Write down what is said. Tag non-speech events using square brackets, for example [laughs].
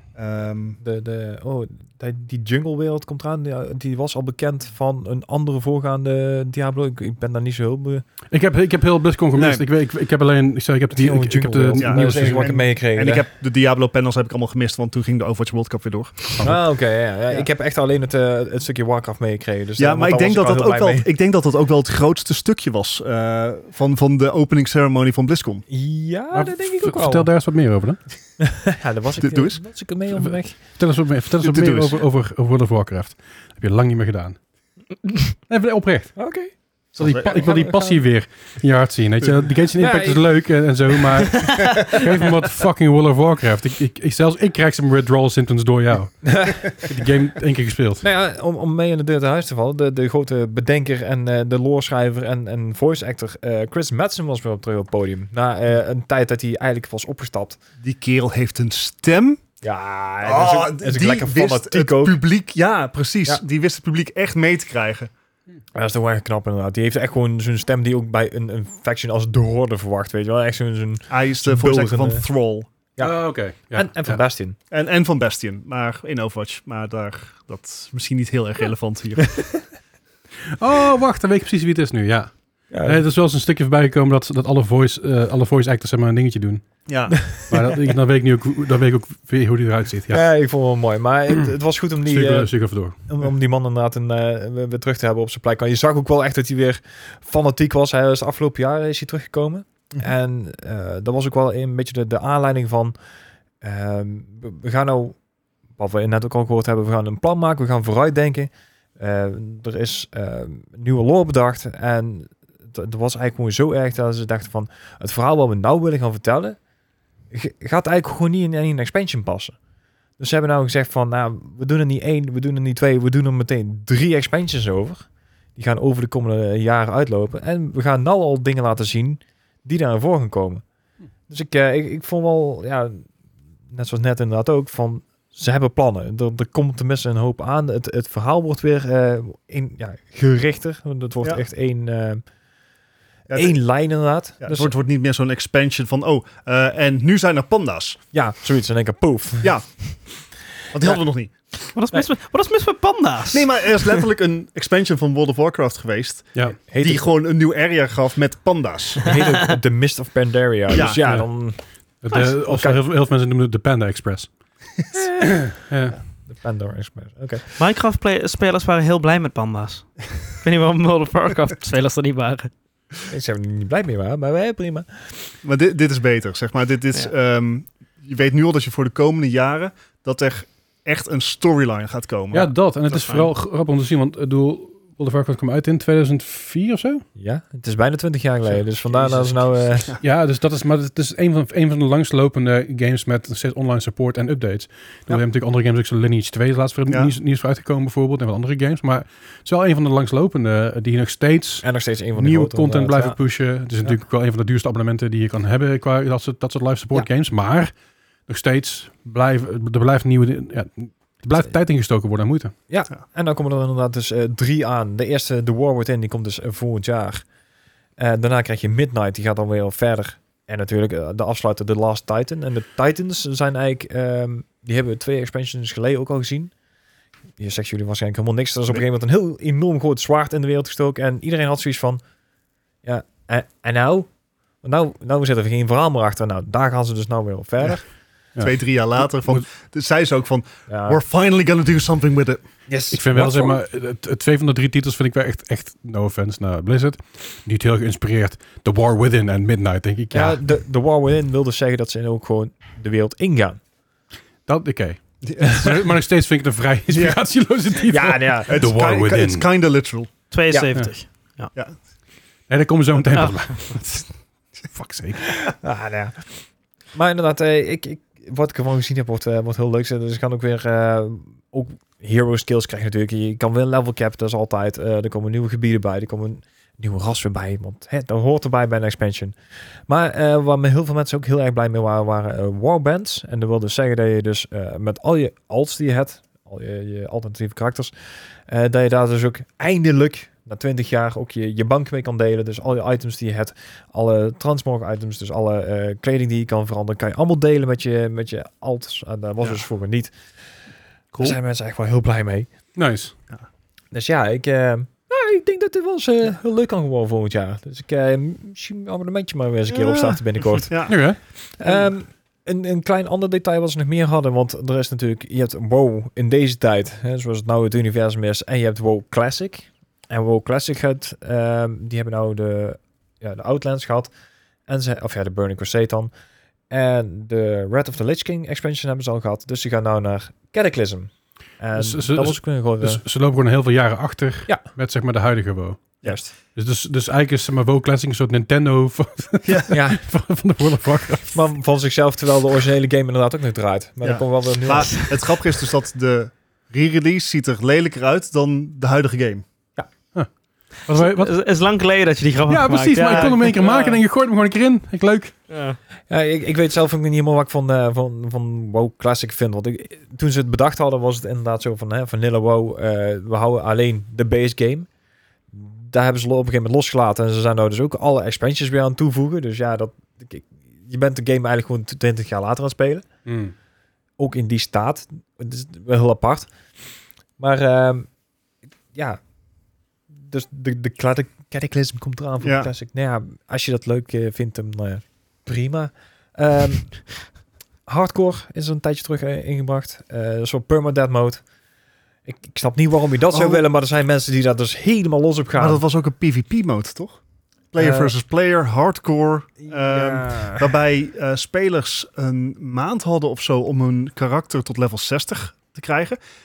Ehm, De, de, oh, die, die junglewereld komt eraan. Die, die was al bekend van een andere voorgaande Diablo. Ik, ik ben daar niet zo heel... Be Ik heb, ik heb heel BlizzCon gemist. Nee. Ik, weet- ik, ik heb alleen, ik, zei, ik heb, die, ik, ik heb de junglewereld. ja, dat nieuwe is het enige wat ik heb meegekregen. en ik hè. heb de Diablo panels heb ik allemaal gemist, want toen ging de Overwatch World Cup weer door. Ah, oké. ja, ja. Ja. Ik heb echt alleen het, eh, het stukje Warcraft meegekregen. Dus ja, daar- maar ik want denk daar dat was dat, ook blij wel, mee. ik denk dat dat ook wel het grootste stukje was eh, van, van de opening ceremony van BlizzCon. Ja, Maar dat denk v- ik ook wel. Vertel daar eens wat meer over. Hè? [laughs] Ja, daar was ik, eh, Doe- doe eens. was ik mee onderweg. Vertel eens wat meer, vertel eens wat Doe- doe meer eens. [laughs] over, over, over World of Warcraft. Dat heb je lang niet meer gedaan. Even oprecht. Oké. Ik wil die, pa- ik wil die passie weer in je hart zien. Weet je? Die Genshin Impact is leuk en, en zo, maar [laughs] geef me wat fucking World of Warcraft. Ik, ik, ik- zelfs ik krijg some withdrawal symptoms door [laughs] jou. ik heb die game één keer gespeeld. Nou ja, om, om mee in de deur te huis te vallen, de, de grote bedenker en eh, de loorschrijver en, en voice actor eh, Chris Madsen was weer op terug op het podium. Na eh, een tijd dat hij eigenlijk was opgestapt. Die kerel heeft een stem. Ja, en Ah, dat is ook, dat is ook die lekker wist fanatiek het ook. publiek. Ja, precies. Ja. Die wist het publiek echt mee te krijgen. Dat is toch wel erg knap inderdaad. Die heeft echt gewoon zo'n stem die ook bij een, een faction als de horde verwacht, weet je wel. Echt zo'n... zo'n Hij is eh, de voorzitter van Bulgende. Thrall. Ja. Ah, oké. Ja, en, en van ja. Bastion. En, en van Bastion, maar in Overwatch. Maar daar, dat is misschien niet heel erg relevant [laughs] hier. Oh, wacht, dan weet ik precies wie het is nu, ja. Ja, Nee, er is wel eens een stukje voorbij gekomen dat, dat alle, voice, eh, alle voice actors zeg maar een dingetje doen. ja. Maar [laughs] dat, ik, dan, weet ik nu ook, hoe- dan weet ik ook weer hoe die eruit ziet. Ja. Ja, ik vond het wel mooi. Maar het, het was goed om die, Stuk, eh, eh, stuk even door. om, om die man inderdaad een, eh, weer- weer terug te hebben op zijn plek. Maar je zag ook wel echt dat hij weer fanatiek was. Hij is afgelopen jaar is hij teruggekomen. Mhm. En eh, dat was ook wel een beetje de, de aanleiding van... ehm, we- we gaan nou, wat we net ook al gehoord hebben, we gaan een plan maken. We gaan vooruitdenken. Eh, er is eh, nieuwe lore bedacht. En het het was eigenlijk gewoon zo erg dat ze dachten van... Het verhaal wat we nou willen gaan vertellen... g- gaat eigenlijk gewoon niet in, in een expansion passen. Dus ze hebben nou gezegd van, nou, we doen er niet één, we doen er niet twee, we doen er meteen drie expansions over. Die gaan over de komende jaren uitlopen. En we gaan nou al dingen laten zien die daarin voor gaan komen. Dus ik, eh, ik, ik vond wel, ja, net zoals net inderdaad ook, van ze hebben plannen. Er, er komt tenminste een hoop aan. Het, het verhaal wordt weer eh, in, ja, gerichter. Want Het wordt Ja. echt één, eh, Ja, het- één lijn inderdaad. Ja, het dus, wordt, wordt niet meer zo'n expansion van, oh, eh, en nu zijn er panda's. ja, zoiets. En denk ik, poef. Ja. Want die hadden we nog niet. Wat is mis met, wat is mis met panda's? Nee, maar [laughs] er is letterlijk een expansion van World of Warcraft geweest. Ja. Heet die die gewoon een nieuw area gaf met panda's. [laughs] heet ook The Mist of Pandaria. Ja. dus ja, Ja. dan... Het, eh, of oké. heel, veel- heel veel mensen noemen het de Panda [laughs] Express. ja. De Pandora Express. Oké. Minecraft-spelers waren heel blij met [laughs] panda's. ik weet niet waarom World of Warcraft-spelers er niet waren. Ik zijn er niet blij mee waren, maar wij prima. Maar dit, dit is beter, zeg maar. Dit is, Ja. ehm, je weet nu al dat je voor de komende jaren... dat er echt een storyline gaat komen. ja, dat. En het Dat is is vooral grappig om te zien, want ik bedoel, World of Warcraft kwam uit in 2004 of zo? Ja, het is bijna 20 jaar geleden, dus vandaar dat Jezus ze nou... eh, Ja, dus dat is, maar het is een van, een van de langslopende games met nog steeds online support en updates. We hebben natuurlijk andere games, ook zo Lineage 2 is laatst weer Ja. nieuws, nieuws voor uitgekomen bijvoorbeeld, en wat andere games. Maar het is wel een van de langslopende eh, die nog steeds en nog steeds een van de nieuwe grote content inderdaad, blijven pushen. Het is natuurlijk ook wel een van de duurste abonnementen die je kan hebben qua dat soort, dat soort live support games. Maar nog steeds blijven, er blijft nieuwe, ja, er blijft tijd ingestoken worden en moeite. ja. En dan komen er inderdaad dus eh, drie aan. De eerste, The War Within, die komt dus eh, volgend jaar. Eh, daarna krijg je Midnight, die gaat dan weer verder. En natuurlijk eh, de afsluiter, The Last Titan. En de Titans zijn eigenlijk... ehm, die hebben we twee expansions geleden ook al gezien. Je zegt jullie waarschijnlijk helemaal niks. Er is op een gegeven moment een heel enorm groot zwaard in de wereld gestoken. En iedereen had zoiets van... Ja, en, en nou? Want nou, nou zitten we geen verhaal meer achter. Nou, daar gaan ze dus nou weer op verder. Ja. Twee, drie jaar later. Van, dus zij ze ook van, Ja. we're finally gonna do something with it. Yes. Ik vind wel, Wat zeg voor- maar, het, het twee van de drie titels vind ik wel echt, echt no offense naar Blizzard. Niet heel geïnspireerd. The War Within en Midnight, denk ik. Ja, Ja, Eh, de, de War Within wil dus zeggen dat ze ook gewoon de wereld ingaan. dat, oké. maar, maar nog steeds vind ik het een [laughs] vrij inspiratieloze titel. nou ja. It's The war ki- within. It's kinda literal. 72. Nee, daar komen we zo meteen Ah. op. [laughs] Fuck zeker. [laughs] Ah, nou ja. Maar inderdaad, eh, ik, ik, wat ik ervan gezien heb, wordt, eh, wordt heel leuk. Dus ik kan ook weer... eh, ook hero skills krijgen natuurlijk. Je kan weer een level cap, dat is altijd. Eh, er komen nieuwe gebieden bij. Er komen nieuwe rassen bij. Want hè, dat hoort erbij bij een expansion. Maar eh, waar me heel veel mensen ook heel erg blij mee waren, waren eh, warbands. En dat wil dus zeggen dat je dus eh, met al je alts die je hebt, al je, je alternatieve karakters, eh, dat je daar dus ook eindelijk na 20 jaar ook je, je bank mee kan delen. Dus al je items die je hebt, alle transmog items, dus alle eh, kleding die je kan veranderen, kan je allemaal delen met je, met je alts. En dat was Ja. dus vroeger niet. Cool. Daar zijn mensen eigenlijk wel heel blij mee. Nice. Dus ja, ik, eh, nou, ik denk dat dit wel eens eh, heel leuk kan worden volgend jaar. Dus ik eh, misschien een abonnementje maar weer eens een keer Ja. opstarten binnenkort. [laughs] Ja. Nu hè? Ehm, een, een klein ander detail wat ze nog meer hadden, want er is natuurlijk, je hebt WoW in deze tijd, hè, zoals het nou het universum is, en je hebt WoW Classic. En WoW Classic had, ehm, die hebben nou de, ja, de Outlands gehad, en ze, of ja, de Burning Crusade dan. En de Red of the Lich King expansion hebben ze al gehad, dus die gaan nou naar Cataclysm. En Dus ze- dat ze- was ook weer gewoon... Dus eh, ze lopen gewoon heel veel jaren achter Ja. met zeg maar de huidige WoW. Juist. Dus, dus, dus eigenlijk is zeg maar, WoW Classic een soort Nintendo [laughs] van, [laughs] Ja, van, van de World of Warcraft. maar van zichzelf, terwijl de originele game inderdaad ook nog draait. Maar Ja. dan komt wel weer Maar nu. het grappige is dus dat de re-release ziet er lelijker uit dan de huidige game. Wat, wij- wat, Het is lang geleden dat je die grap ja, hebt precies. maar ik kon hem een keer maken en denk ik, gooi hem gewoon een keer in. Ik leuk. Ja, ik, ik weet zelf ook niet helemaal wat ik van, eh, van, van WoW Classic vind. Want ik, toen ze het bedacht hadden, was het inderdaad zo van... Hè, vanilla WoW, eh, we houden alleen de base game. Daar hebben ze op een gegeven moment losgelaten. En ze zijn nou dus ook alle expansions weer aan het toevoegen. Dus ja, dat, ik- ik- je bent de game eigenlijk gewoon 20 jaar later aan het spelen. Ook in die staat. Het is wel heel apart. Maar ehm, ja... Dus de, de cata- Cataclysm komt eraan voor Ja. de Classic. Nou ja, als je dat leuk eh, vindt, dan eh, prima. Ehm, [laughs] hardcore is er een tijdje terug eh, ingebracht. Eh, Een soort permadeath mode. Ik, ik snap niet waarom je dat zou Oh. willen, maar er zijn mensen die daar dus helemaal los op gaan. Maar dat was ook een PvP-mode, toch? Player Eh, versus player, hardcore. Ja. Waarbij eh, spelers een maand hadden of zo om hun karakter tot level 60 te krijgen.